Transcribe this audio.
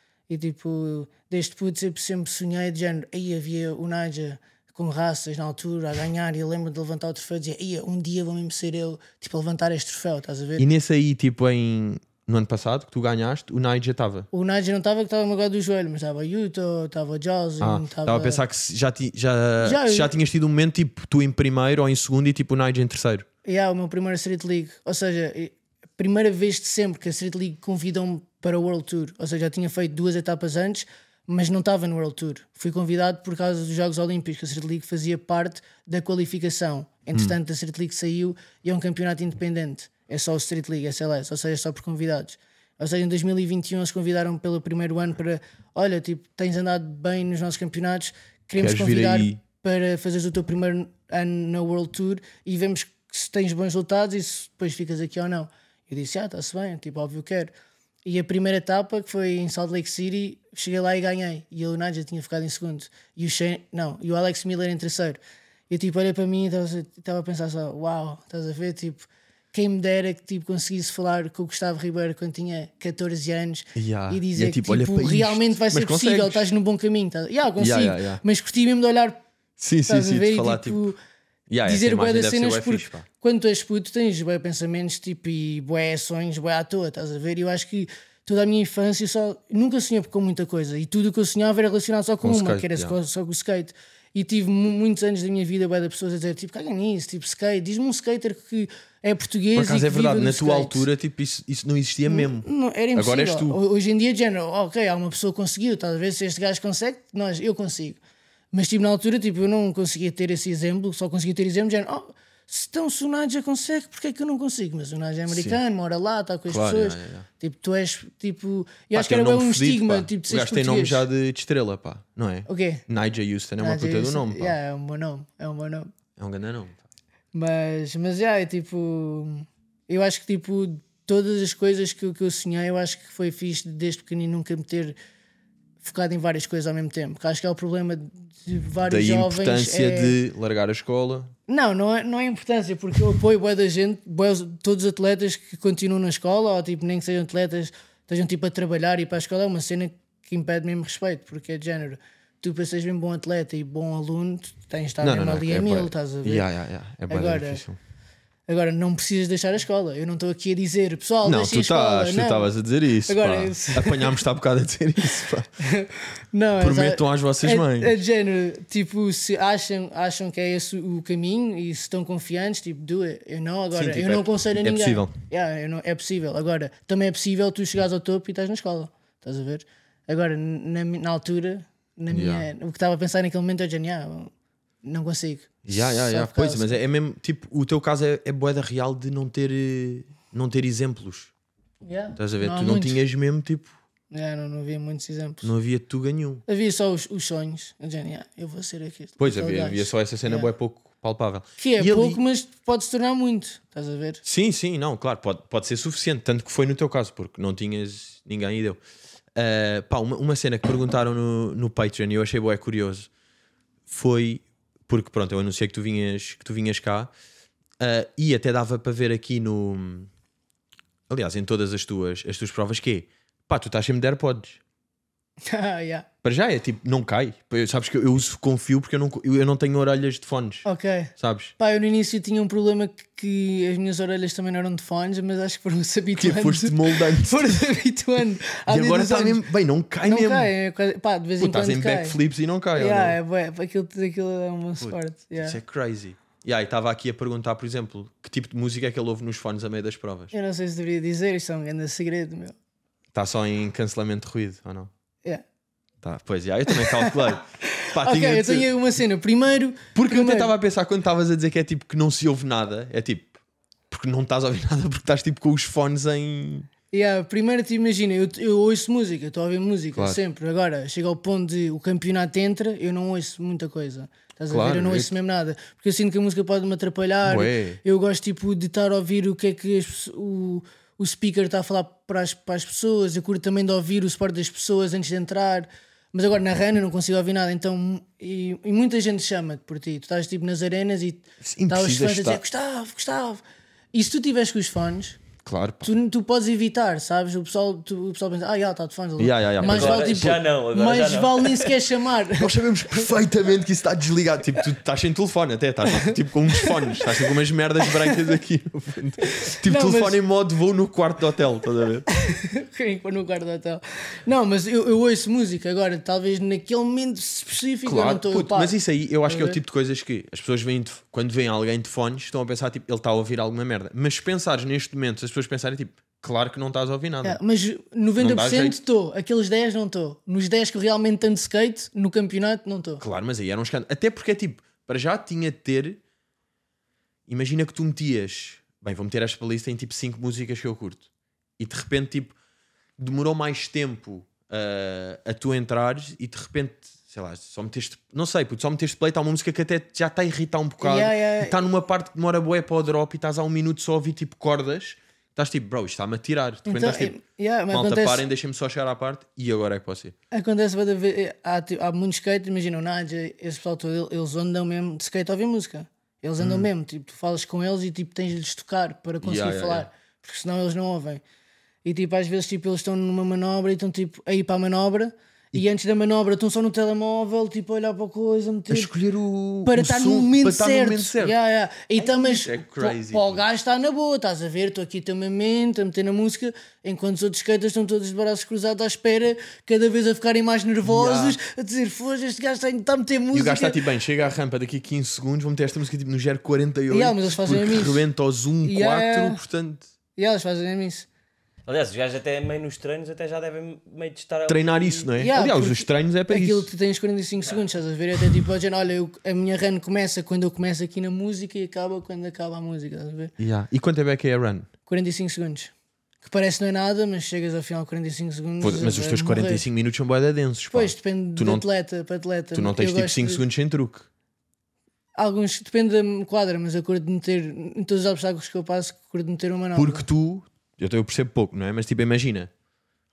E tipo, desde puto sempre, sempre sonhei de género, aí havia o Naja com raças na altura a ganhar e eu lembro de levantar o troféu e dizer, aí um dia vou mesmo ser eu, tipo, a levantar este troféu, estás a ver? E nesse aí, tipo, em, no ano passado, que tu ganhaste, o Nigel estava. O Naja não estava que estava magoado do joelho, mas estava Yuto, estava o Josin, Ah, estava. estava a pensar que se já, ti- já, Hum, Já, se já eu- tinhas tido um momento tipo tu em primeiro ou em segundo e tipo o Nigel em terceiro. Yeah, o meu primeiro Street League. Ou seja, e- a primeira vez de sempre que a Street League convidou-me para o World Tour. Ou seja, já tinha feito duas etapas antes, mas não estava no World Tour. Fui convidado por causa dos Jogos Olímpicos, que a Street League fazia parte da qualificação. Entretanto, a Street League saiu e é um campeonato independente. É só o Street League, SLS, ou seja, é só por convidados. Ou seja, em 2021 eles convidaram pelo primeiro ano para: olha, tipo, tens andado bem nos nossos campeonatos, queremos Queres vir convidar aí? para fazeres o teu primeiro ano na World Tour e vemos que se tens bons resultados e se depois ficas aqui ou não. Eu disse, ah, está-se bem, tipo, óbvio que quero. E a primeira etapa, que foi em Salt Lake City, cheguei lá e ganhei. E o Nadia tinha ficado em segundo. E o Shane, não, e o Alex Miller em terceiro. Eu tipo, olhei para mim e estava- estava a pensar só, uau, estás a ver, tipo, quem me dera que tipo, conseguisse falar com o Gustavo Ribeiro quando tinha 14 anos Yeah. e E dizer é tipo, que olha tipo, para isto, realmente vai mas ser possível, consegues. estás no bom caminho. Estás... Yeah, consigo, yeah, yeah. mas curti mesmo de olhar Sim, Estás a ver? E, tipo, dizer bué das ah, deve ser cenas bué porque fixe, pá. quando tu és puto tens bué pensamentos tipo e bué sonhos, bué à toa, estás a ver? E eu acho que toda a minha infância eu só nunca sonhei com muita coisa e tudo o que eu sonhava era relacionado só com, Com uma, skate, que era yeah. só, só com o skate. E tive mu- muitos anos da minha vida bué de pessoas a dizer tipo, caga nisso, tipo skate, diz-me um skater que é português Por e acaso que é verdade, vive do na skate. tua altura tipo, isso, isso não existia mesmo. Não, era impossível. Agora és tu. Ho- Hoje em dia, de género, ok, há uma pessoa que conseguiu, talvez se este gajo consegue, nós, eu consigo. Mas, tipo, na altura, tipo, eu não conseguia ter esse exemplo, só conseguia ter exemplo, de género, oh, se tão se o Nadia consegue, porque é que eu não consigo? Mas o Nadia é americano, mora lá, está com as Claro, pessoas. é, é, é. Tipo, tu és, tipo, eu Pá, acho que tem era bem um nome fedido, estigma, pá. tipo, de O seres gajo tem nome português. já de, de estrela, pá, não é? O quê? Nigel Houston é uma Nadia, puta do isso- nome, pá. yeah, é um bom nome, é um bom nome. É um grande nome. pá. Mas, mas já, é tipo. Eu acho que, tipo, todas as coisas que, eu- que eu sonhei, eu acho que foi fixe desde pequenino nunca me ter focado em várias coisas ao mesmo tempo. Porque acho que é o problema de vários Daí a jovens. importância é- de largar a escola. Não, não é, não é importância, porque eu apoio boa da gente, bué os- todos os atletas que continuam na escola, ou tipo, nem que sejam atletas, estejam tipo a trabalhar e ir para a escola, é uma cena que impede mesmo respeito, porque é de género. Tu para seres mesmo bom atleta e bom aluno, tu tens de estar Não, mesmo não, não. ali a é bué- mil, estás a ver? Yeah, yeah, yeah. É bué Agora, difícil. Agora, não precisas deixar a escola. Eu não estou aqui a dizer, pessoal, Não, deixem tu a escola. estás, tu não. estavas a dizer isso. Agora, pá. isso- Apanhámos-te há bocado a dizer isso. Pá. Não, é só- Prometam às vossas é, mães. É de género, tipo, se acham, acham que é esse o caminho e se estão confiantes, tipo, do it. Eu não, agora, Sim, tipo, eu não é- aconselho a é ninguém. possível. Yeah, eu não- é possível. Agora, também é possível tu chegares ao topo e estás na escola. Estás a ver? Agora, na, mi- na altura, na Yeah. minha, o que estava a pensar naquele momento é de género, yeah, não consigo. Já, já, Só já. por Pois, causa- mas é, é mesmo, tipo, o teu caso é, é boeda real de não ter, eh, não ter exemplos. Yeah, Estás a ver? há tu não muitos. tinhas mesmo, tipo, Yeah, não, não havia muitos exemplos. não havia tu ganhou. Havia só os, os sonhos. Eu, dizia, "Yeah, eu vou ser aqui. Pois, aquele havia, gajo." havia só essa cena Yeah. boa pouco palpável. Que é E ali- pouco, mas pode se tornar muito. Estás a ver? Sim, sim, não, claro, pode, pode ser suficiente. Tanto que foi no teu caso, porque não tinhas ninguém e deu. Ah, pá, uma, uma cena que perguntaram no, no Patreon e eu achei boé curioso foi porque, pronto, eu anunciei que tu vinhas, que tu vinhas cá ah, e até dava para ver aqui no. Aliás, em todas as tuas, as tuas provas, que é pá, tu estás sempre de AirPods. ah, yeah. Para já é tipo, não cai. Eu- sabes que eu, eu uso, confio porque eu não, eu, eu não tenho orelhas de fones, Ok. sabes? Pá, eu no início tinha um problema que, que as minhas orelhas também não eram de fones, mas acho que foram-se Que habituando. foste moldando. Foram-se habituando. À E medida agora dos está anos. mesmo. Bem, não cai Não mesmo. cai. é quase- Pá, de vez Pô, em estás quando em cai. backflips e não cai. ou Yeah, não? é bué, aquilo, aquilo é uma sorte. yeah. Isso é crazy. Yeah, e estava aqui a perguntar, por exemplo, que tipo de música é que ele ouve nos fones a meio das provas? Eu não sei se deveria dizer, isto é um grande segredo, meu. Está só em cancelamento de ruído ou não? Yeah. Tá, pois yeah, eu também calculei. Pá, Ah, Ok, tinha- eu tenho uma cena. Primeiro, Porque eu até primeiro- estava a pensar quando estavas a dizer que é tipo que não se ouve nada, é tipo porque não estás a ouvir nada porque estás tipo com os fones em. Yeah, primeiro te imagina, eu, eu ouço música, estou a ouvir música Claro. sempre. Agora, chega ao ponto de o campeonato entra, eu não ouço muita coisa. Estás a Claro, ver? Eu não é ouço que- mesmo nada. Porque eu sinto que a música pode me atrapalhar. Bué. Eu gosto tipo, de estar a ouvir o que é que as pesso- o, o speaker está a falar para as, para as pessoas. Eu curto também de ouvir o suporte das pessoas antes de entrar. Mas agora na RAN eu não consigo ouvir nada. Então, e, e muita gente chama-te por ti. Tu estás tipo nas arenas e Sim, está os precisas fãs a dizer estar. Gustavo, Gustavo. E se tu tiveres com os fones Claro, pá. tu, tu podes evitar, sabes? O pessoal, tu- o pessoal pensa, ah, já está de fãs. ele- Ya, ya, ya, mais agora vale, tipo, já não, agora mais já não. vale nem sequer chamar. Nós sabemos perfeitamente que isso está desligado. Tipo, tu estás sem telefone até, estás tipo com uns fones, estás tipo com umas merdas brancas aqui no fundo. Tipo, Não, mas- telefone em modo vou no quarto do hotel, estás a ver? Quem pôr no quarto do hotel. Não, mas eu, eu ouço música agora, talvez naquele momento específico eu não Claro, estou puto, pá, mas isso aí eu acho que é o Estás a ver? tipo de coisas que as pessoas veem de- quando veem alguém de fones estão a pensar tipo, ele está a ouvir alguma merda. Mas se pensares neste momento, se as pessoas pensarem tipo, claro que não estás a ouvir nada. É, mas Não dá 90% jeito. estou, aqueles 10 não estou. Nos 10 que eu realmente ando de skate, no campeonato, não estou. Claro, mas aí era um escândalo. Até porque é tipo, para já tinha de ter. Imagina que tu metias. Bem, vou meter esta lista em tipo 5 músicas que eu curto. E de repente, tipo, demorou mais tempo ah, a tu entrares e de repente, sei lá, só meteste. Não sei, puto, só meteste play, está uma música que até já está a irritar um bocado. Yeah, yeah. E está numa parte que demora boé para o drop e estás há um minuto só a ouvir tipo cordas. Estás tipo, bro, isto está-me a tirar. De repente Então, estás tipo, é- yeah, mas malta, acontece- parem, deixem-me só chegar à parte e agora é que posso ir. Acontece bué da vez- há, ti- há muitos skate, imagina o Nadja, esse pessoal todo, eles andam mesmo de skate a ouvir música. Eles andam mesmo, tipo, tu falas com eles e tipo tens de lhes tocar para conseguir Hum. Yeah, yeah, falar, yeah. porque senão eles não ouvem. E tipo, às vezes tipo, eles estão numa manobra e estão tipo a ir para a manobra e, antes da manobra estão só no telemóvel, tipo a olhar para a coisa, A meter escolher o. para o estar som, no momento para estar certo. momento certo. Yeah, yeah. Então, mas isso é crazy, para o pô. gajo está na boa, estás a ver? Estou aqui a ter uma mente, a meter na música, enquanto os outros skaters estão todos de braços cruzados à espera, cada vez a ficarem mais nervosos, a dizer: Foge, este gajo está- está a meter música. E o gajo está tipo, bem, chega à rampa daqui a 15 segundos, vou meter esta música tipo no gero 48, Yeah, mas eles fazem porque isso. rebenta aos 1, Yeah, 4, yeah. portanto, E elas fazem mesmo isso. Aliás, os gajos até meio nos treinos até já devem meio de estar ali. treinar isso, não é? Yeah, Aliás, porque os treinos é para Aquilo isso. tu tens 45 segundos, estás a ver? Até tipo, ao género, olha, eu- a minha run começa quando eu começo aqui na música e acaba quando acaba a música, estás a ver? Yeah. E quanto é que é a run? 45 segundos. Que parece não é nada, mas chegas ao final de 45 segundos. Pô, mas a- os a teus é morrer. 45 minutos são boeda densos, pá. Pois, depende Tu de não- atleta para atleta. né? Tu não Eu tens tipo gosto 5 de- segundos sem truque. Alguns, depende da quadra, mas eu curto de meter, em todos os obstáculos que eu passo, curto de meter uma nova. Porque tu, eu, eu percebo pouco, não é? Mas tipo, imagina,